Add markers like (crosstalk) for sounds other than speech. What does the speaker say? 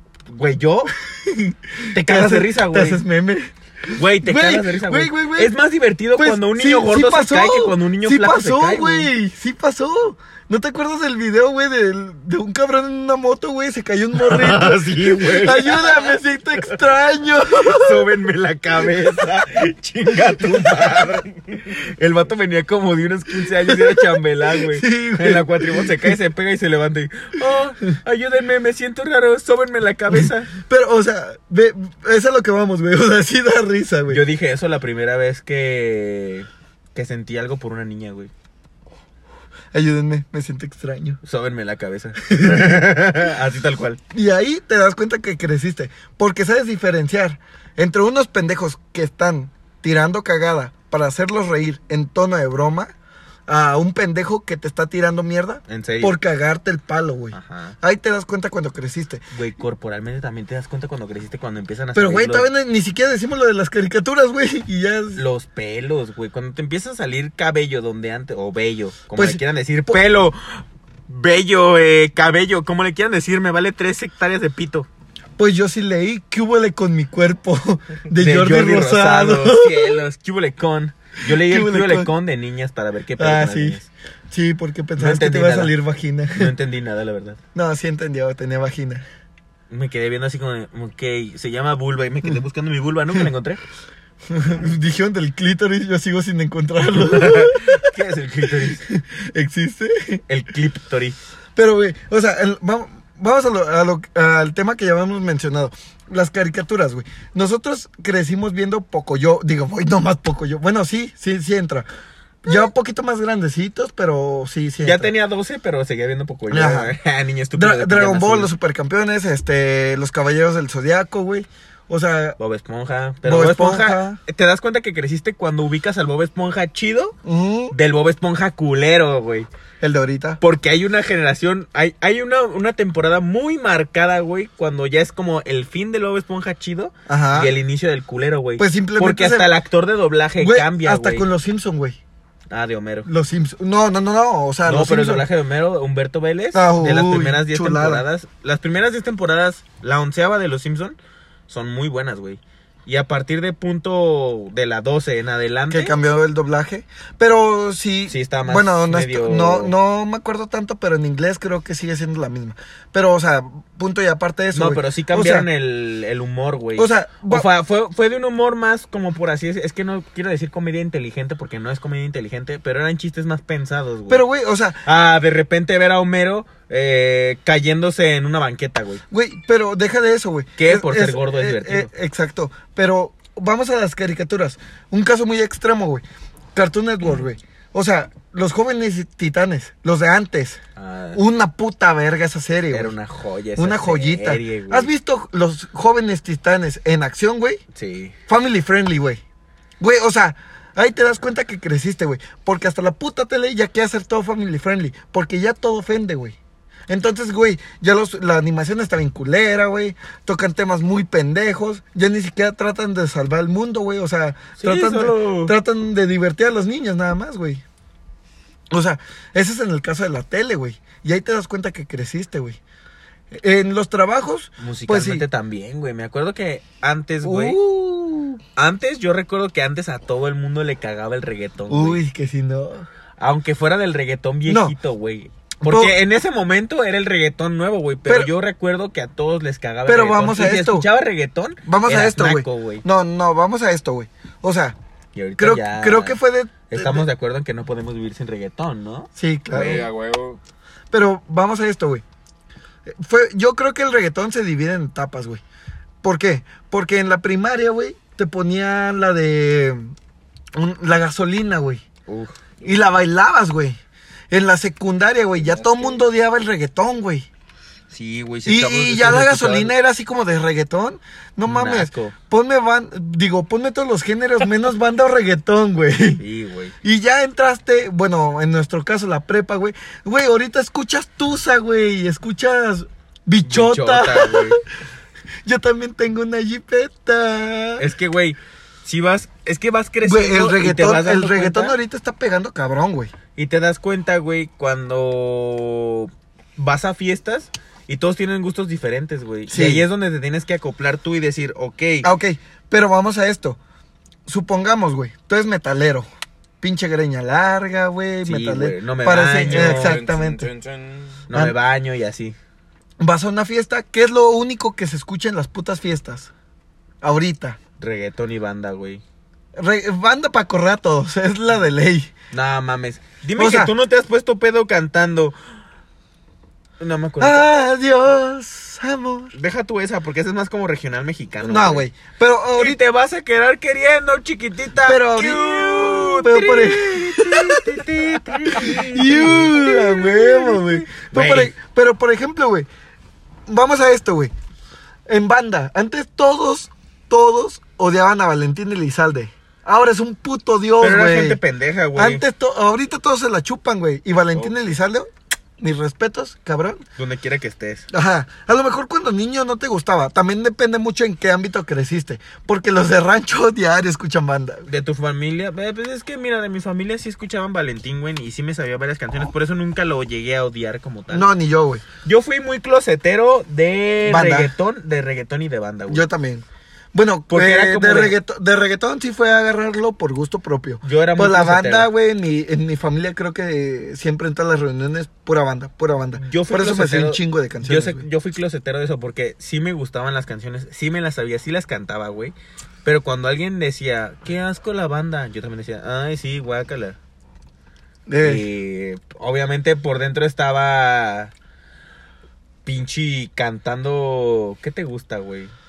(laughs) güey, yo. Te cagas haces- de risa, Te güey. haces meme. Güey, te Güey, cagas de risa, güey. güey, güey, güey. Es más divertido Pues, cuando un sí- niño sí gordo pasó, se cae que cuando un niño sí flaco pasó, se cae, güey. güey. (laughs) Sí pasó. ¿No te acuerdas del video, güey, del- de un cabrón en una moto, güey? Se cayó un morrito. (laughs) Sí, güey. Ayúdame, siento extraño. Sóbenme la (laughs) cabeza. Chinga tu madre. El vato venía como de unos 15 años y era chambelán, güey. Sí, güey. En la cuatrimoto se cae, se pega y se levanta y. Oh, ayúdenme, me siento raro. Sóbenme la cabeza. Pero, o sea, ve, es a lo que vamos, güey. O sea, sí da risa, (laughs) güey. Yo dije eso la primera vez que. Que sentí algo por una niña, güey. Ayúdenme, me siento extraño. Sóbenme la (laughs) cabeza. Así tal cual. Y ahí te das cuenta que creciste. Porque sabes diferenciar entre unos pendejos que están tirando cagada para hacerlos reír en tono de broma a un pendejo que te está tirando mierda En serio. por cagarte el palo, güey. Ajá. Ahí te das cuenta cuando creciste. Güey, corporalmente también te das cuenta cuando creciste, cuando empiezan a Pero, salir güey, los- todavía ni, ni siquiera decimos lo de las caricaturas, güey. Y ya. es- Los pelos, güey. Cuando te empieza a salir cabello donde antes. O bello. Como Pues- le quieran decir. Pelo. Bello, eh, cabello. Como le quieran decir. Me vale tres hectáreas de pito. Pues yo sí leí ¿Qué huele con mi (laughs) cuerpo? De, Jordi, Rosado. (laughs) Cielos. eh, ¿Qué hubo le con? Yo leí ¿Qué el hubo le Cúbole con? con? de niñas para ver qué pedo Ah, con las sí. niñas. Sí, porque pensabas que te entendí iba a nada. salir vagina. No entendí nada, la verdad. (laughs) No, sí entendió, tenía vagina. (laughs) Me quedé viendo así como, de, ok, se llama vulva y me Mm. quedé buscando mi vulva, nunca (laughs) la encontré. Dijeron del clítoris, yo sigo sin (laughs) encontrarlo. ¿Qué es el clítoris? ¿Existe? El clítoris. Pero, güey, o sea, el- va- vamos a lo- a lo- al tema que ya habíamos mencionado. Las caricaturas, güey. Nosotros crecimos viendo Pocoyo. Digo, güey, no más Pocoyo. Bueno, sí, sí, sí entra. Ya un poquito más grandecitos, pero sí, sí. Eh. Ya entra. tenía 12, pero seguía viendo poco. Ajá. (laughs) Niña estúpida. Dra- de Dragon pijama Ball, azul. los supercampeones, este, los caballeros del zodiaco, güey. O sea, Bob Esponja. Pero Bob Bob Esponja, Esponja. Te das cuenta que creciste cuando ubicas al Bob Esponja chido mm, del Bob Esponja culero, güey. el de ahorita. Porque hay una generación, hay, hay una, una temporada muy marcada, güey, cuando ya es como el fin del Bob Esponja chido Ajá. y el inicio del culero, güey. Ah. Pues simplemente Porque se- hasta el actor de doblaje Güey, cambia, hasta güey. con los Simpson, güey. Ah, de Homero. Los Simpson. No, no, no, no. O sea, no, Ah, los pero el Simpson. doblaje de Homero, Humberto Vélez, Ah, de las uy, primeras 10 chulada. temporadas. Las primeras 10 temporadas, la onceava de Los Simpson, son muy buenas, güey. Y a partir de punto de la 12 en adelante... Que cambió el doblaje. Pero sí. Sí, está más Bueno, no, medio- est- no, no me acuerdo tanto, pero en inglés creo que sigue siendo la misma. Pero, o sea, punto y aparte de eso. no, güey. pero sí O sea, cambiaron el, el humor, güey. O sea, O va- fa- fue, fue de un humor más como por así decir. Es que no quiero decir comedia inteligente porque no es comedia inteligente, pero eran chistes más pensados, güey. pero, güey, o sea, Ah, de repente ver a Homero eh, cayéndose en una banqueta, güey. Güey, pero deja de eso, güey. eh, Que por ser gordo es divertido. exacto. Pero vamos a las caricaturas. Un caso muy extremo, güey. Cartoon Network, güey. O sea, los jóvenes titanes, los de antes. Ah, Una puta verga esa serie, era güey. una joya. esa Una joyita. serie, güey. ¿Has visto los jóvenes titanes en acción, güey? Sí. Family friendly, güey. Güey, o sea, ahí te das cuenta que creciste, güey. Porque hasta la puta tele ya quiere hacer todo family friendly. Porque ya todo ofende, güey. Entonces, güey, ya los, la animación está bien culera, güey. Tocan temas muy pendejos. Ya ni siquiera tratan de salvar el mundo, güey. O sea, Sí, tratan, de, solo- tratan de divertir a los niños nada más, güey. O sea, ese es en el caso de la tele, güey. Y ahí te das cuenta que creciste, güey. En los trabajos, pues Musicalmente sí. también, güey. Me acuerdo que antes, güey. Uh, Antes, yo recuerdo que antes a todo el mundo le cagaba el reggaetón. güey. uy, que si no. Aunque fuera del reggaetón No. viejito, güey. Pero- Porque en ese momento era el reggaetón nuevo, güey. Pero, Pero- yo recuerdo que a todos les cagaba Pero el reggaetón. vamos Y a si esto. escuchaba reggaetón, Vamos a eras esto, naco, güey. No, no, vamos a esto, güey. O sea, Y ahorita creo, ya creo que fue de. Estamos de acuerdo en que no podemos vivir sin reggaetón, ¿no? Sí, claro. Güey, a huevo. Pero vamos a esto, güey. Fue, yo creo que el reggaetón se divide en etapas, güey. ¿Por qué? Porque en la primaria, güey, te ponían la de. un- la gasolina, güey. Uf. Y la bailabas, güey. En la secundaria, güey, ya todo el mundo odiaba el reggaetón, güey. Sí, güey. si Y, estamos- y ya estamos la escuchando- gasolina era así como de reggaetón. No Un mames. asco. Ponme van, digo, ponme todos los géneros menos banda o reggaetón, güey. Sí, güey. Y ya entraste, bueno, en nuestro caso la prepa, güey. Güey, ahorita escuchas Tusa, güey. Escuchas Bichota. Bichota, güey. Yo también tengo una jipeta. Es que, güey, si vas, es que vas creciendo. Güey, el y te reggaetón, vas dando el reggaetón cuenta- ahorita está pegando cabrón, güey. Y te das cuenta, güey, cuando vas a fiestas y todos tienen gustos diferentes, güey. Sí. Y ahí es donde te tienes que acoplar tú y decir, ok, (laughs) Ah, ok, pero vamos a esto. Supongamos, güey, tú eres metalero. Pinche greña larga, güey. Sí, metalero. güey, no me baño. Exactamente. Chun, chun, chun. no me baño y así. Vas a una fiesta, ¿qué es lo único que se escucha en las putas fiestas? Ahorita. Reggaetón y banda, güey. Re- banda pa' correr a todos, (laughs) es la de ley. No mames. Dime O que sea- tú no te has puesto pedo cantando. No me acuerdo. Ah. Adiós, amor. Deja tú esa, porque esa es más como regional mexicano. No, güey. Pero Ahorita ahorita. te vas a quedar queriendo, chiquitita. Pero ahorita- Cute. pero por- You. Iu, a huevo, güey. Pero, Güey. por e- pero, por ejemplo, güey. Vamos a esto, güey. En banda. Antes todos, todos odiaban a Valentín Elizalde. Ahora es un puto dios, Pero era güey. gente pendeja, güey. Antes, to- ahorita todos se la chupan, güey. Y Valentín Oh. Elizalde, mis respetos, cabrón. Donde quiera que estés. Ajá, a lo mejor cuando niño no te gustaba, también depende mucho en qué ámbito creciste, porque los de rancho (laughs) diario escuchan banda. güey. De tu familia, eh, pues es que mira, de mi familia sí escuchaban Valentín, güey, y sí me sabía varias canciones, por eso nunca lo llegué a odiar como tal. No, ni yo, güey. Yo fui muy closetero de Banda. reggaetón, de reggaetón y de banda, güey. Yo también. Bueno, Porque eh, era como de, de- reggaetón, de reggaetón sí fue a agarrarlo por gusto propio. Yo era Pues muy la closetero. banda, güey, en mi, en mi familia creo que siempre en todas las reuniones, pura banda, pura banda. Yo fui por eso me sé closetero- un chingo de Yo, canciones. sé- güey. yo fui closetero de eso porque sí me gustaban las canciones, sí me las sabía, sí las cantaba, güey. Pero cuando alguien decía, qué asco la banda, yo también decía, ay, sí, guácala. Eh, Y obviamente por dentro estaba pinche cantando, ¿qué te gusta, güey?